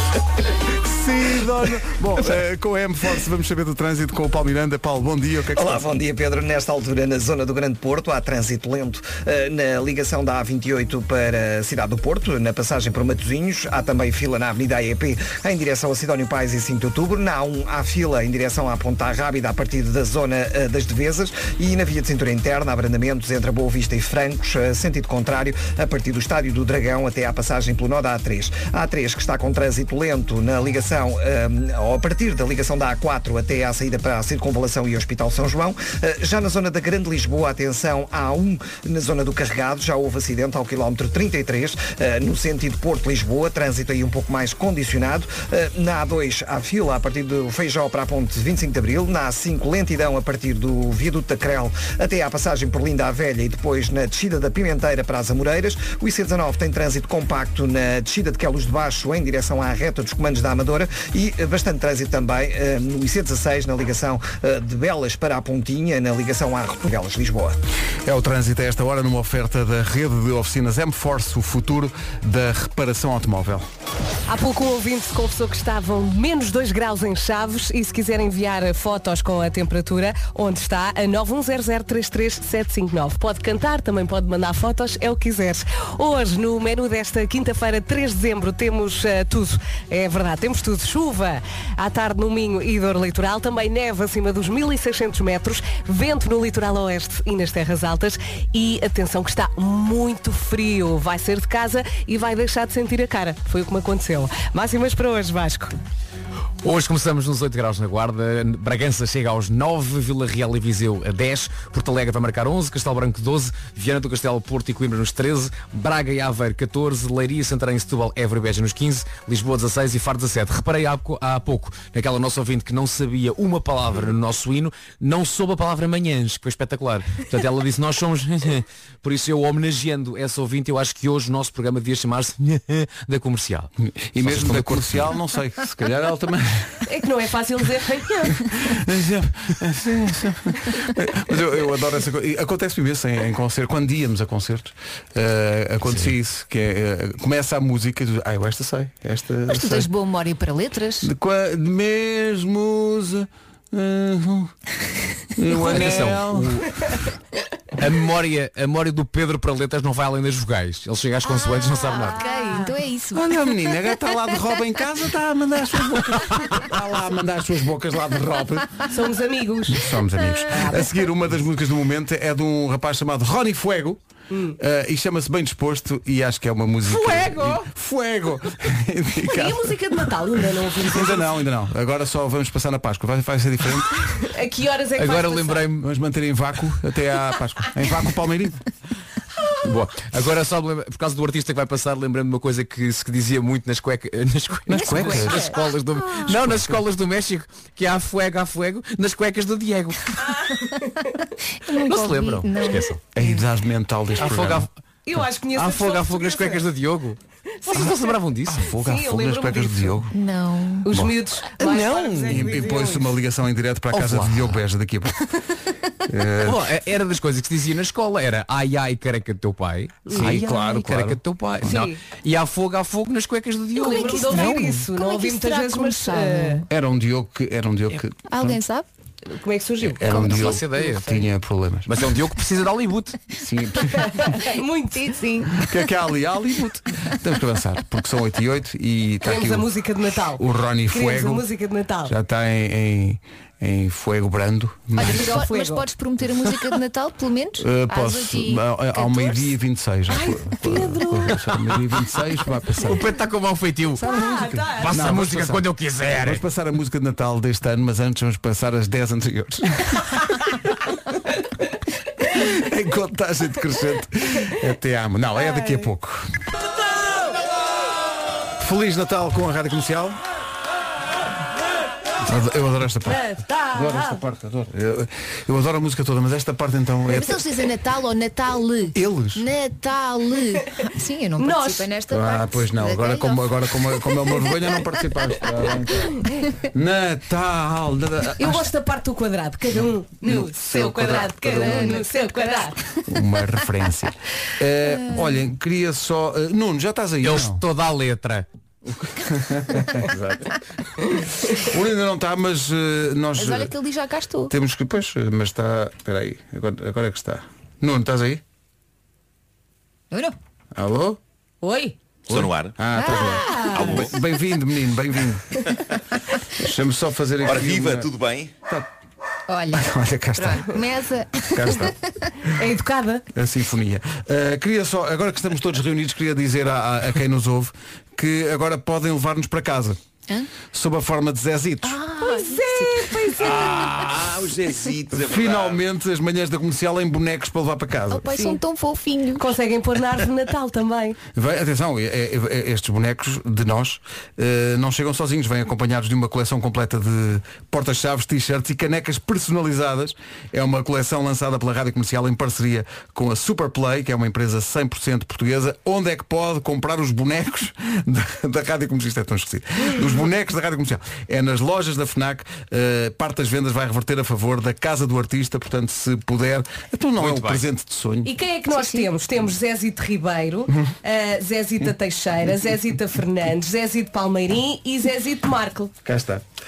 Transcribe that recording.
Sim, dona. Bom, É eh, com a M-Force vamos saber do trânsito com o Paulo Miranda. Paulo, bom dia. O que é que Olá, se passa? bom dia Pedro. Nesta altura, na zona do Grande Porto, há trânsito lento eh, na ligação da A28 para a cidade do Porto, na passagem por Matosinhos. Há também fila na Avenida AEP em direção a Sidónio Pais e 5 de Outubro. Na A1 há fila em direção à Ponta Rábida a partir da zona eh, das Devesas e na via de cintura interna, abrandamentos entre a Boa Vista e Francos, eh, sentido contrário, a partir do Estádio do Dragão até à passagem pelo nó da A3. A A3 que está com trânsito lento na ligação, eh, ou a partir da ligação da A4 até à saída para a Circunvalação e Hospital São João. Eh, Já na zona da Grande Lisboa, atenção, há um na zona do Carregado, já houve acidente ao quilómetro 33, eh, no sentido Porto-Lisboa, trânsito aí um pouco mais condicionado. Eh, Na A2, há fila a partir do Feijó para a ponte 25 de Abril, na A5, lentidão a partir do viaduto da Crel até à passagem por Linda a Velha e depois na descida da Pimenteira para as Amoreiras. O IC19 tem trânsito compacto na descida de Queluz de Baixo em direção à reta dos comandos da Amadora e eh, bastante trânsito também eh, no IC16 na ligação eh, de Belas para a Pontinha, na ligação à Rota Belas Lisboa. É o trânsito a esta hora numa oferta da rede de oficinas M-Force, o futuro da reparação automóvel. Há pouco um ouvinte se confessou que estavam menos 2 graus em Chaves e se quiser enviar fotos com a temperatura, onde está, a 910033759. Pode cantar, também pode mandar fotos, é o que quiseres. Hoje, no menu desta quinta-feira, 3 de dezembro, temos eh, tudo. É verdade, temos tudo. Chuva à tarde no Minho e dor litoral, também neve acima dos 1600 metros, vento no litoral oeste e nas terras altas e atenção que está muito frio. Vai ser de casa e vai deixar de sentir a cara. Foi o que me aconteceu. Máximas para hoje, Vasco. Hoje começamos nos 8 graus na Guarda, Bragança chega aos 9, Vila Real e Viseu a 10, Porto Alegre vai marcar 11, Castelo Branco 12, Viana do Castelo, Porto e Coimbra nos 13, Braga e Aveiro 14, Leiria, Santarém, Setúbal, Évora e Beja nos 15, Lisboa 16 e Faro 17. Reparei há, pouco- há pouco naquela nossa ouvinte que não sabia uma palavra no nosso hino, não soube a palavra manhãs, que foi espetacular. Portanto, ela disse nós somos... Por isso eu homenageando essa ouvinte, eu acho que hoje o nosso programa devia chamar-se da comercial. E mesmo da comercial, não sei, se calhar ela também... É que não é fácil dizer Mas eu, eu adoro essa coisa. E Acontece imenso em, em concerto. Quando íamos a concertos, eh, acontecia isso, que é, eh, começa a música e tu, ah, eu esta sei, esta Mas tu sei. tens boa memória para letras? De qua- de eh, mesmos é uh, o Atenção, anel. A memória, a memória do Pedro para letras não vai além das vogais. Ele chega às consoantes, não sabe nada. Ok, então é isso. Olha a menina, a gata lá de roupa em casa está a mandar as suas bocas. Está lá a mandar as suas bocas lá de roupa. Somos amigos. Somos amigos. A seguir, uma das músicas do momento é de um rapaz chamado Ronnie Fuego. eh, e chama-se Bem Disposto e acho que é uma música. Fuego! Fuego! E a música de Natal ainda não ouvimos. Ainda não, ainda não. Agora só vamos passar na Páscoa. Vai, vai ser diferente. A que horas é que vais passar? Vamos manter em vácuo até à Páscoa. Em vácuo palmeirinho. Ah. Boa. Agora só me lembra- por causa do artista que vai passar, lembrando me uma coisa que se dizia muito nas cuecas. Nas, cuecas, Nas cuecas? Ah. Nas escolas do, não, nas escolas do México, que há fuego, há fuego, nas cuecas do Diego. Não se lembram. Esqueçam. É A idade mental deste Há fogo, há, programa. Eu acho que conheço há a Ah, fogo, pessoa há fogo nas que conhece. cuecas do Diogo. Vocês não se lembravam disso? Há Ah, fogo, há Sim, eu fogo nas lembro-me cuecas de disso. ah, Diogo. Não. Os Bom. miúdos. Ah, Vai falar Não! com o Zé E, e Luís pôs-se uma ligação em direto para a casa de Diogo Beja daqui a pouco. Eh, Bom, é- era das coisas que se dizia na escola, era ai ai careca do teu pai. Sim, ai, claro, ai, claro. careca do teu pai. Sim. é Não. E há fogo, há fogo nas cuecas do Eu Diogo. lembro-me de ouvir isso. Como Não é que ouvi isso muitas terá vezes, mas começado? eh, Era um Diogo que. Era um É. Diogo que. Alguém sabe? como é que surgiu? Era um Não Diogo faço ideia. que tinha problemas. Mas é um Diogo que precisa de Hollywood. Sim, Muito. Sim, sim. O que é que há ali? Há ali puto. Temos que avançar, porque são 8 e 8 e está aqui Queremos a o, música de Natal. o Ronnie Queremos a Fuego. música de Natal. Já está em, em, em fuego brando. Olha, Mas, mas, po- mas podes prometer a música de Natal, pelo menos? eh, Às posso, oito e ao- ao 14? meio-dia e 26. já foi- foi- Ao meio-dia e 26 vai passar. O Pedro está com mau feitio. Ah, Passa Ah, tá, é. Não, a vamos música passar. quando eu quiser. Vamos passar a música de Natal deste ano, mas antes vamos passar as 10 anteriores. em contagem decrescente. Até amo. Não, é daqui a pouco. Feliz Natal com a Rádio Comercial. Eu adoro esta parte. Adoro esta parte, adoro. Eu, eu adoro a música toda, mas esta parte então é. Mas eles dizem Natal ou Natal? Eles? Natal. Sim, eu não Nós. participo nesta Ah, parte. pois não, da agora Day como, Off. agora como, como é uma vergonha não participaste. Está bem. Natal! nada- Eu gosto da parte do quadrado. Cada um no seu quadrado. Cada um no seu quadrado. uma referência. Eh, olhem, queria só. eh, Nuno, já estás aí? Eu não? estou da letra. O Nuno ainda não está, mas eh, nós Mas olha eh, que ali já cá estou. temos que. Pois, eh, mas está. Espera aí, agora, agora é que está. Nuno, estás aí? Nuno? Alô? Oi? Estou no ar. Ah, estás lá. Ah! Bem- Bem-vindo, menino, bem-vindo. Deixa-me só fazer aqui. Ora viva, uma- tudo bem? Olha. Olha, cá está. Pronto, começa. Cá está. É educada. A sinfonia. Uh, queria só, agora que estamos todos reunidos, queria dizer a, a- a quem nos ouve que agora podem levar-nos para casa. Hã? Sob a forma de Zezitos. Pois é, pois é. Ah, os Zezitos, é verdade. Finalmente as manhãs da comercial em bonecos para levar para casa. Oh, Pai, são tão fofinhos. Conseguem pôr na árvore de Natal também. Vai- atenção, é- é- é- estes bonecos de nós eh, não chegam sozinhos, vêm acompanhados de uma coleção completa de portas-chaves, t-shirts e canecas personalizadas. É uma coleção lançada pela Rádio Comercial em parceria com a Superplay, que é uma empresa 100% portuguesa. Onde é que pode comprar os bonecos da, da Rádio Comercial? Isto é tão esquecido. Os bonecos da Rádio Comercial. É nas lojas da FNAC. eh, parte das vendas vai reverter a favor da casa do artista. Portanto, se puder, então não é um presente de sonho. E quem é que nós temos? Temos Zezito Ribeiro, eh, Zezita Teixeira, Zezita Fernandes, Zezito Palmeirim e Zezito Marco. Cá está.